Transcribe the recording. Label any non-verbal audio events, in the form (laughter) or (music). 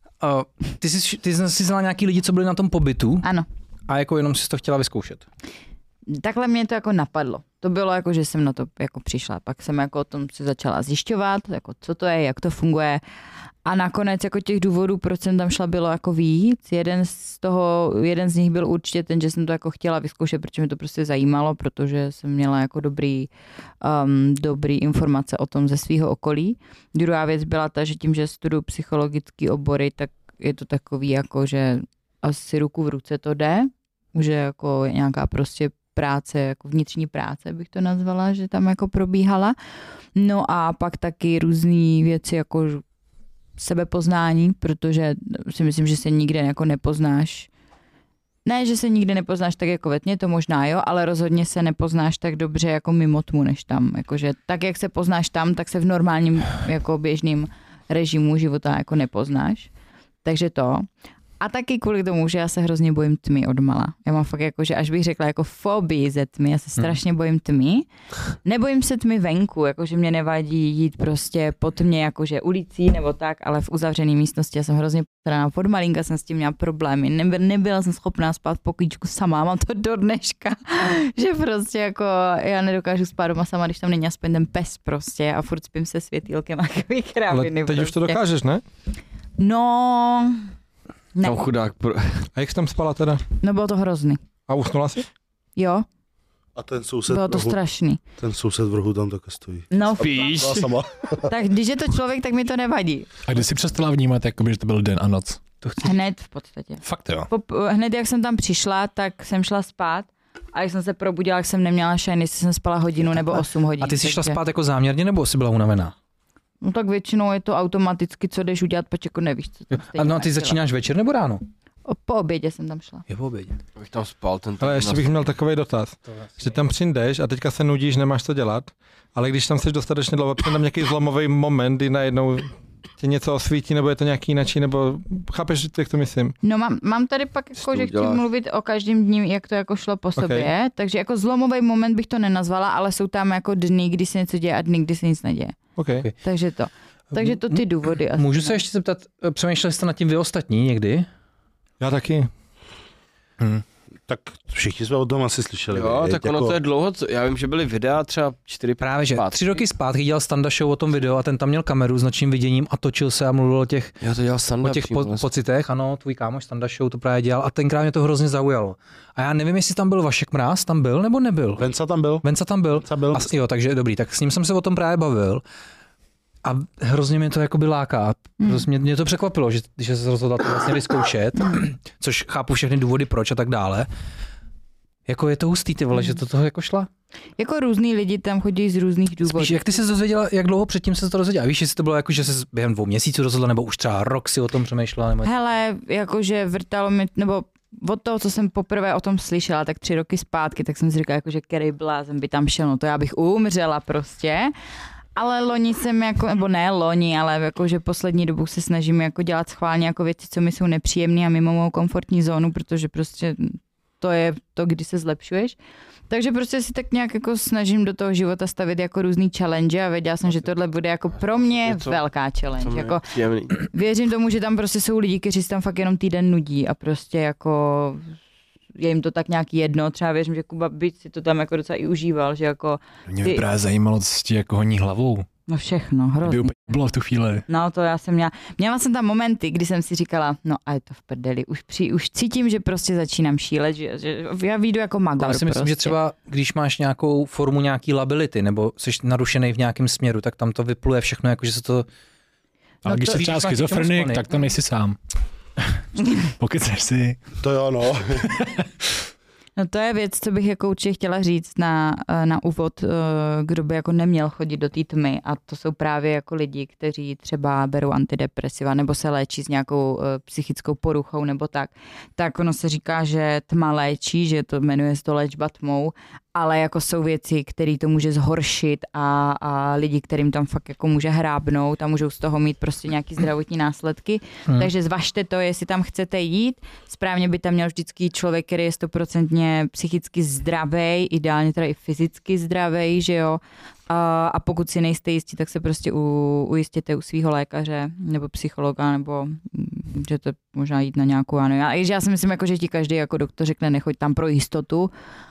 A ty jsi, ty jsi znala nějaký lidi, co byli na tom pobytu Ano, a jako jenom jsi to chtěla vyzkoušet. takhle mě to jako napadlo. To bylo jako, že jsem na to jako přišla. Pak jsem jako o tom si začala zjišťovat, jako co to je, jak to funguje. A nakonec jako těch důvodů, proč jsem tam šla, bylo jako víc. Jeden z toho, jeden z nich byl určitě ten, že jsem to jako chtěla vyzkoušet, protože mě to prostě zajímalo, protože jsem měla jako dobrý, um, dobrý informace o tom ze svého okolí. Druhá věc byla ta, že tím, že studuju psychologické obory, tak je to takový jako, že asi ruku v ruce to jde, že jako je nějaká prostě práce, jako vnitřní práce bych to nazvala, že tam jako probíhala. No a pak taky různé věci jako ž- sebepoznání, protože si myslím, že se nikde jako nepoznáš. Ne, že se nikdy nepoznáš tak jako vetně, to možná jo, ale rozhodně se nepoznáš tak dobře jako mimo tmu, než tam. Jakože tak, jak se poznáš tam, tak se v normálním jako běžným režimu života jako nepoznáš. Takže to. A taky kvůli tomu, že já se hrozně bojím tmy od mala. Já mám fakt jako, že až bych řekla jako fobii ze tmy, já se Hmm. strašně bojím tmy. Nebojím se tmy venku, jakože mě nevadí jít prostě po tmě, jakože ulicí nebo tak, ale v uzavřené místnosti. Já jsem hrozně potraná. Pod malinka jsem s tím měla problémy. Neby, nebyla jsem schopná spát v pokojíčku sama, mám to (laughs) do dneška. že prostě jako já nedokážu spát doma sama, když tam není aspoň ten pes prostě a furt spím se světýlkem a takový Ale kráviny. teď prostě. už to dokážeš, ne? No, ne. Tam chudák. Pro... A jak jsi tam spala teda? No bylo to hrozný. A usnula jsi? Jo, A ten soused, bylo v to rohu, strašný. ten soused v rohu tam také stojí. No, Píš. Byla sama. tak když je to člověk, tak mi to nevadí. A kdy jsi přestala vnímat, jakoby, že jako to byl den a noc? To chci. Hned v podstatě. Fakt jo. Po, hned jak jsem tam přišla, tak jsem šla spát a jak jsem se probudila, jak jsem neměla šajn, jestli jsem spala hodinu nebo 8 hodin. A ty jsi šla takže- spát jako záměrně, nebo jsi byla unavená? No tak většinou je to automaticky, co jdeš udělat, pač jako nevíš, co tam stejně A no a ty nechtěla. začínáš večer nebo ráno? O, Po obědě jsem tam šla. Je po obědě. Abych tam spal ten Ale ještě bych měl takový dotaz. Že tam přijdeš a teďka se nudíš, nemáš co dělat, ale když tam jsi dostatečně dlouho, přijde tam nějaký zlomový moment, kdy najednou tě něco osvítí, nebo je to nějaký jinačí, nebo chápeš, jak to myslím? No mám, mám tady pak, jako, to že chci uděláš? mluvit o každém dní, jak to jako šlo po sobě, takže jako zlomový moment bych to nenazvala, ale jsou tam jako dny, kdy se něco děje a dny, kdy se nic neděje. OK. Takže to. Takže to ty důvody. Asi. no. Můžu se ještě zeptat, eh, přemýšleli jste nad tím vy ostatní někdy? Já taky. No, Tak všichni jsme o tom asi slyšeli. jako Jo, viď? tak ono to je dlouho, co, já vím, že byly videa třeba čtyři Právě, že zpátky. tři roky zpátky dělal Standa Show o tom video a ten tam měl kameru s nočním viděním a točil se a mluvil o těch, Já to dělal o sanda těch přímo, po, pocitech. Ano, tvůj kámoš Standa Show to právě dělal a tenkrát mě to hrozně zaujalo. A já nevím, jestli tam byl Vašek Mráz, tam byl nebo nebyl? Venca tam byl? Venca tam byl? Venca byl. A, s- jo, takže dobrý, tak s ním jsem se o tom právě bavil a hrozně mě to jakoby láká. Prostě mě, mě to překvapilo, že, že se rozhodla to vlastně vyzkoušet, což chápu všechny důvody proč a tak dále. Jako je to hustý, ty vole, že to toho jako šla? Jako různý lidi tam chodí z různých důvodů. Spíš, jak ty jsi se dozvěděla, jak dlouho předtím se to dozvěděla? Víš, jestli to bylo jako, že se během dvou měsíců rozhodla, nebo už třeba rok si o tom přemýšlela, nebo Hele, jakože vrtalo mi, nebo od toho, co jsem poprvé o tom slyšela, tak tři roky zpátky, tak jsem si říkala, jakože který blázen by tam šel, no to já bych umřela prostě. Ale loni jsem jako, nebo ne loni, ale jakože poslední dobu se snažím jako dělat schválně jako věci, co mi jsou nepříjemné a mimo mou komfortní zónu, protože prostě to je to, kdy se zlepšuješ. Takže prostě si tak nějak jako snažím do toho života stavit jako různý challenge a věděla jsem, že tohle bude jako pro mě Něco, velká challenge. Jako (clears throat) Příjemný. Věřím tomu, že tam prostě jsou lidi, kteří se tam fakt jenom týden nudí a prostě jako je jim to tak nějak jedno. Třeba věřím, že Kuba by si to tam jako docela i užíval, že jako Mě Ty- by právě zajímalo, co ti jako honí hlavou. no všechno, By hrozný. úplně bylo v tu chvíli. No to já jsem měla, měla jsem tam momenty, kdy jsem si říkala, no a je to v prdeli, už, při, už cítím, že prostě začínám šílet, že, že já výjdu jako magor Tam si myslím, prostě. že třeba když máš nějakou formu nějaký lability, nebo jsi narušený v nějakém směru, tak tam to vypluje všechno, jako že se to... Ale No když to- jsi víš, třeba máš k čemu schizofrenik, sklony. tak tam (laughs) nejsi sám. Pokecáš si. To jo, no. No to je věc, co bych jako určitě chtěla říct na, eh, na úvod, eh, kdo by jako neměl chodit do té tmy a to jsou právě jako lidi, kteří třeba berou antidepresiva nebo se léčí s nějakou eh, psychickou poruchou nebo tak. Tak ono se říká, že tma léčí, že to jmenuje se to léčba tmou, ale jako jsou věci, které to může zhoršit a, a lidi, kterým tam fakt jako může hrábnout a můžou z toho mít prostě nějaký zdravotní následky. Hmm. Takže zvažte to, jestli tam chcete jít, správně by tam měl vždycky jít člověk, který je stoprocentně psychicky zdravý, ideálně teda i fyzicky zdravý, že jo. A, a pokud si nejste jistí, tak se prostě u, ujistěte u svého lékaře nebo psychologa, nebo mm, že to možná jít na nějakou, ano. Já, i když já si myslím, jako, že ti každý jako doktor řekne, nechoď tam pro jistotu,